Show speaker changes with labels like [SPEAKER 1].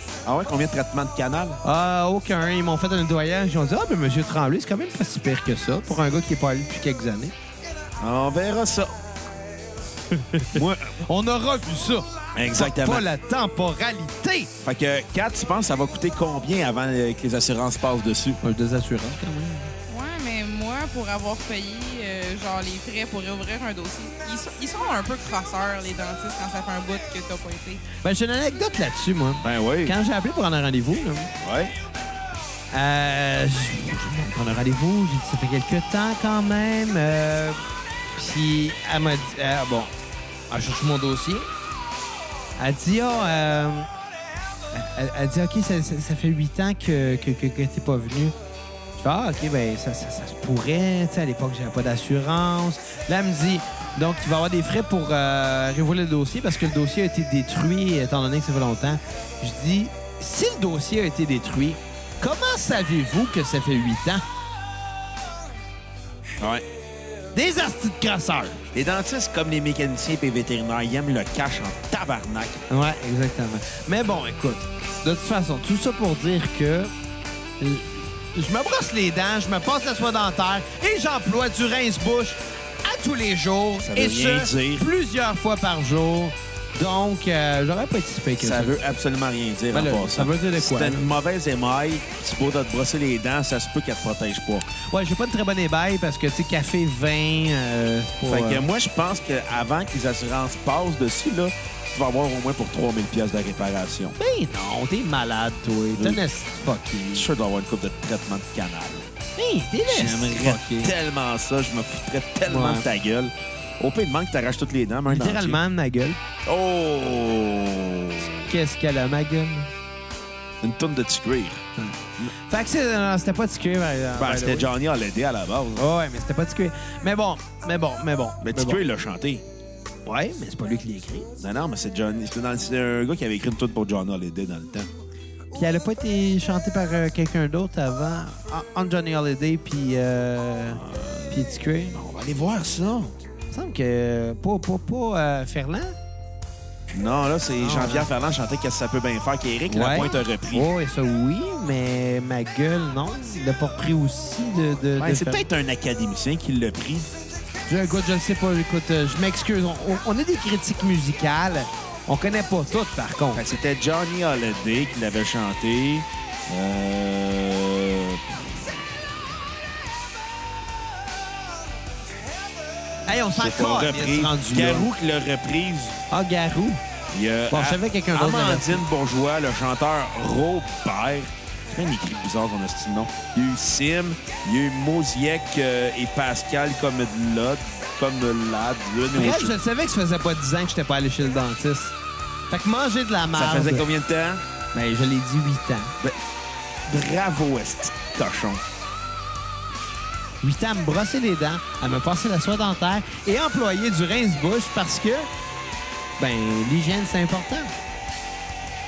[SPEAKER 1] Ah ouais, combien de traitements de canal?
[SPEAKER 2] Ah, aucun. Ils m'ont fait un nettoyage. Ils ont dit Ah, ben, monsieur Tremblay, c'est quand même pas si pire que ça pour un gars qui est pas allé depuis quelques années.
[SPEAKER 1] On verra ça. Moi,
[SPEAKER 2] On aura vu ça.
[SPEAKER 1] exactement.
[SPEAKER 2] Pas la temporalité.
[SPEAKER 1] Fait que, Kat, tu penses que ça va coûter combien avant euh, que les assurances passent dessus?
[SPEAKER 2] Un désassurant, quand même.
[SPEAKER 3] Ouais, mais moi, pour avoir payé, euh, genre, les frais pour ouvrir un dossier, ils sont, ils sont un peu crosseurs, les dentistes, quand ça fait un bout que t'as pas été.
[SPEAKER 2] Ben, j'ai une anecdote là-dessus, moi.
[SPEAKER 1] Ben oui.
[SPEAKER 2] Quand j'ai appelé pour en un rendez-vous, là,
[SPEAKER 1] Ouais.
[SPEAKER 2] Euh, je- je- on a rendez-vous, j'ai dit ça fait quelques temps quand même. euh, puis elle m'a dit, euh, bon, elle cherche mon dossier. Elle dit, ah, euh, elle, elle dit, OK, ça, ça- ça fait huit ans que, que, que, que t'es pas venu. Je fais, ah, OK, ben ça, ça, ça se pourrait. Tu sais, à l'époque, j'avais pas d'assurance. Là, elle me dit, donc, il va y avoir des frais pour euh, révoler le dossier parce que le dossier a été détruit étant donné que ça fait longtemps. Je dis, si le dossier a été détruit, comment savez-vous que ça fait huit ans?
[SPEAKER 1] Ouais.
[SPEAKER 2] Des astis de crasseurs!
[SPEAKER 1] Les dentistes, comme les mécaniciens et les vétérinaires, ils aiment le cash en tabarnak.
[SPEAKER 2] Ouais, exactement. Mais bon, écoute, de toute façon, tout ça pour dire que euh, je me brosse les dents, je me passe la soie dentaire et j'emploie du rince-bouche à tous les jours
[SPEAKER 1] Ça veut
[SPEAKER 2] et
[SPEAKER 1] rien
[SPEAKER 2] ce,
[SPEAKER 1] dire.
[SPEAKER 2] plusieurs fois par jour. Donc, euh, j'aurais pas été si pire que ça.
[SPEAKER 1] Ça veut absolument rien dire
[SPEAKER 2] Ben
[SPEAKER 1] en
[SPEAKER 2] là,
[SPEAKER 1] passant.
[SPEAKER 2] ça veut dire de
[SPEAKER 1] Si
[SPEAKER 2] quoi,
[SPEAKER 1] t'as
[SPEAKER 2] là?
[SPEAKER 1] une mauvaise émaille, tu peux te brosser les dents, ça se peut qu'elle te protège pas.
[SPEAKER 2] Ouais, j'ai pas de très bonne ébaille parce que, tu sais, café, vin, euh, c'est pas...
[SPEAKER 1] Fait que
[SPEAKER 2] euh,
[SPEAKER 1] moi, je pense qu'avant que les assurances passent dessus, là, tu vas avoir au moins pour 3000 pièces de réparation.
[SPEAKER 2] Ben non, t'es malade, toi. T'es un
[SPEAKER 1] Oui.
[SPEAKER 2] esti de
[SPEAKER 1] Je
[SPEAKER 2] fucké.
[SPEAKER 1] suis sûr d'avoir une coupe de traitement de canal.
[SPEAKER 2] Hey, t'es un esti de
[SPEAKER 1] J'aimerais
[SPEAKER 2] fucké.
[SPEAKER 1] tellement ça, je me foutrais tellement
[SPEAKER 2] Ouais.
[SPEAKER 1] de ta gueule. Au pire, il manque que t'arraches toutes les dents, mais un dentier.
[SPEAKER 2] Littéralement, ma gueule.
[SPEAKER 1] Oh!
[SPEAKER 2] Qu'est-ce qu'elle a, ma gueule?
[SPEAKER 1] Une tonne de tucuir.
[SPEAKER 2] Ah, Fait que c'est- non, c'était pas tiqué. euh,
[SPEAKER 1] Ben, c'était Johnny Hallyday à la base.
[SPEAKER 2] ouais, mais c'était pas tiqué. Mais bon, mais bon, mais bon.
[SPEAKER 1] Mais
[SPEAKER 2] bon.
[SPEAKER 1] Ticuir, il l'a chanté.
[SPEAKER 2] Ouais, mais c'est pas lui qui l'a écrit.
[SPEAKER 1] Non, non, mais c'est Johnny. C'est dans le- c'est un gars qui avait écrit une toute pour Johnny Hallyday dans le temps.
[SPEAKER 2] Puis elle a pas été chantée par euh, quelqu'un d'autre avant. En, entre Johnny Holiday, puis. Euh, puis tiqué.
[SPEAKER 1] On va aller voir ça.
[SPEAKER 2] Il me semble que. Pas, pas, pas euh, Ferland.
[SPEAKER 1] Non, hein. là, c'est
[SPEAKER 2] Ah,
[SPEAKER 1] Jean-Pierre
[SPEAKER 2] ouais.
[SPEAKER 1] Ferland chantait Qu'est-ce que ça peut bien faire qu'Éric
[SPEAKER 2] Ouais.
[SPEAKER 1] Lapointe a repris.
[SPEAKER 2] Ouais, ça oui, mais ma gueule, non. Il l'a pas repris aussi de. de,
[SPEAKER 1] Ben,
[SPEAKER 2] de
[SPEAKER 1] c'est
[SPEAKER 2] Ferland.
[SPEAKER 1] peut-être un académicien qui l'a pris.
[SPEAKER 2] Je, écoute, je ne sais pas. Écoute, euh, je m'excuse. On, on- on est des critiques musicales. On connaît pas toutes, par contre.
[SPEAKER 1] Fait que Ben, C'était Johnny Holiday qui l'avait chanté. Euh,
[SPEAKER 2] Hey, on s'en
[SPEAKER 1] c'est pas repris.
[SPEAKER 2] colle, rendu là.
[SPEAKER 1] Garou qui l'a reprise.
[SPEAKER 2] Ah, Garou.
[SPEAKER 1] Il y a
[SPEAKER 2] Bon, je savais que quelqu'un d'autre l'avait
[SPEAKER 1] Amandine Bourgeois, le chanteur Robert. C'est un écrit bizarre qu'on a ce nom. Il y a eu Sim, il y a eu Mosiek euh, et Pascal comme de l'autre, comme de l'ad. l'une
[SPEAKER 2] Bref,
[SPEAKER 1] ou-
[SPEAKER 2] je le savais que ça faisait pas 10 ans que j'étais pas allé chez le dentiste. Fait que manger de la
[SPEAKER 1] Ça
[SPEAKER 2] merde.
[SPEAKER 1] faisait combien de temps?
[SPEAKER 2] Ben, je l'ai dit 8 ans.
[SPEAKER 1] Bravo, esti de cochon.
[SPEAKER 2] 8 ans à me brosser les dents, à me passer la soie dentaire et à employer du rince-bouche parce que, ben, l'hygiène, c'est important.